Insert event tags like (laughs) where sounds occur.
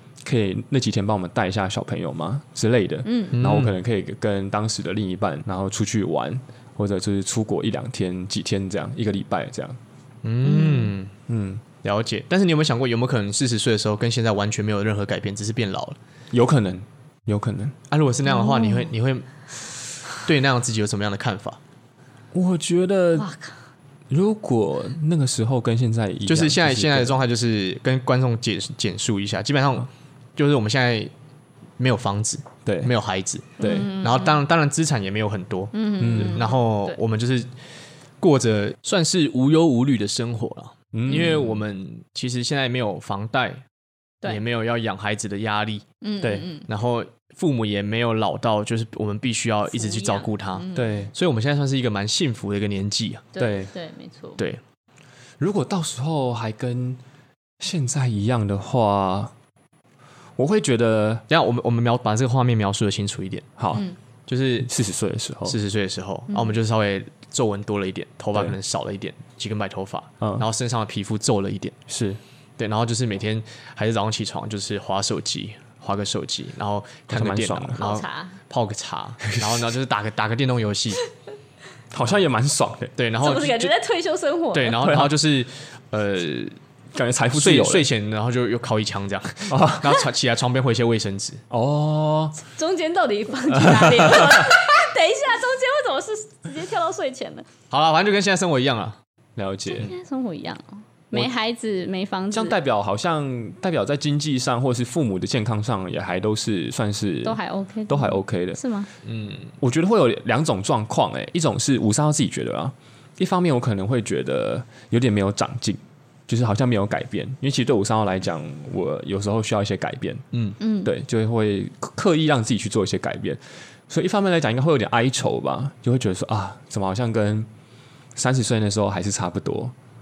可以那几天帮我们带一下小朋友吗之类的。嗯，然后我可能可以跟当时的另一半，然后出去玩，或者就是出国一两天、几天这样，一个礼拜这样。了解。但是你有没有想过，有没有可能四十岁的时候跟现在完全没有任何改变，只是变老了？有可能，有可能。啊，如果是那样的话，你会你会对那样自己有什么样的看法？我觉得哇靠，如果那个时候跟现在一样，就是现在现在的对状态，就是跟观众简简述一下，基本上就是我们现在没有房子，对没有孩子，嗯对然后当当然资产也没有很多，嗯然后对我们就是过着算是无忧无虑的生活了，嗯因为我们其实现在没有房贷，对也没有要养孩子的压力，嗯，对嗯然后父母也没有老到就是我们必须要一直去照顾他，对所以我们现在算是一个蛮幸福的一个年纪啊，对对对，没错，对，如果到时候还跟现在一样的话，我会觉得这样我们我们描把这个画面描述的清楚一点，好。嗯就是四十岁的时候，四十岁的时候，啊然后我们就稍微皱纹多了一点，头发嗯对可能少了一点，几根白头发，嗯然后身上的皮肤皱了一点，是对，然后就是每天还是早上起床就是划手机，划个手机，然后看个蛮电脑爽的，然泡后茶泡个茶，然后呢就是打个打个电动游戏，好像也蛮爽的，对，然怎后么就感觉就在退休生活？对，然后然后就是呃感觉财富自睡哦由了睡前，然后就又敲一枪这样，然后床起来床边会一些卫生纸，哦，中间到底放去哪 (laughs) 里了？等一下，中间为什么是直接跳到睡前呢？好了，反正就跟现在生活一样啊了，了解。现在生活一样哦，没孩子，没房这子样，代表好像代表在经济上或是父母的健康上也还都是算是都还 OK，都还 OK 的。是吗？我觉得会有两种状况，哎，一种是五三幺自己觉得啊，一方面我可能会觉得有点没有长进，就是好像没有改变，因为其实对五三幺来讲，我有时候需要一些改变，嗯嗯，对，就会刻意让自己去做一些改变，所以一方面来讲，应该会有点哀愁吧，就会觉得说啊，怎么好像跟三十岁那时候还是差不多，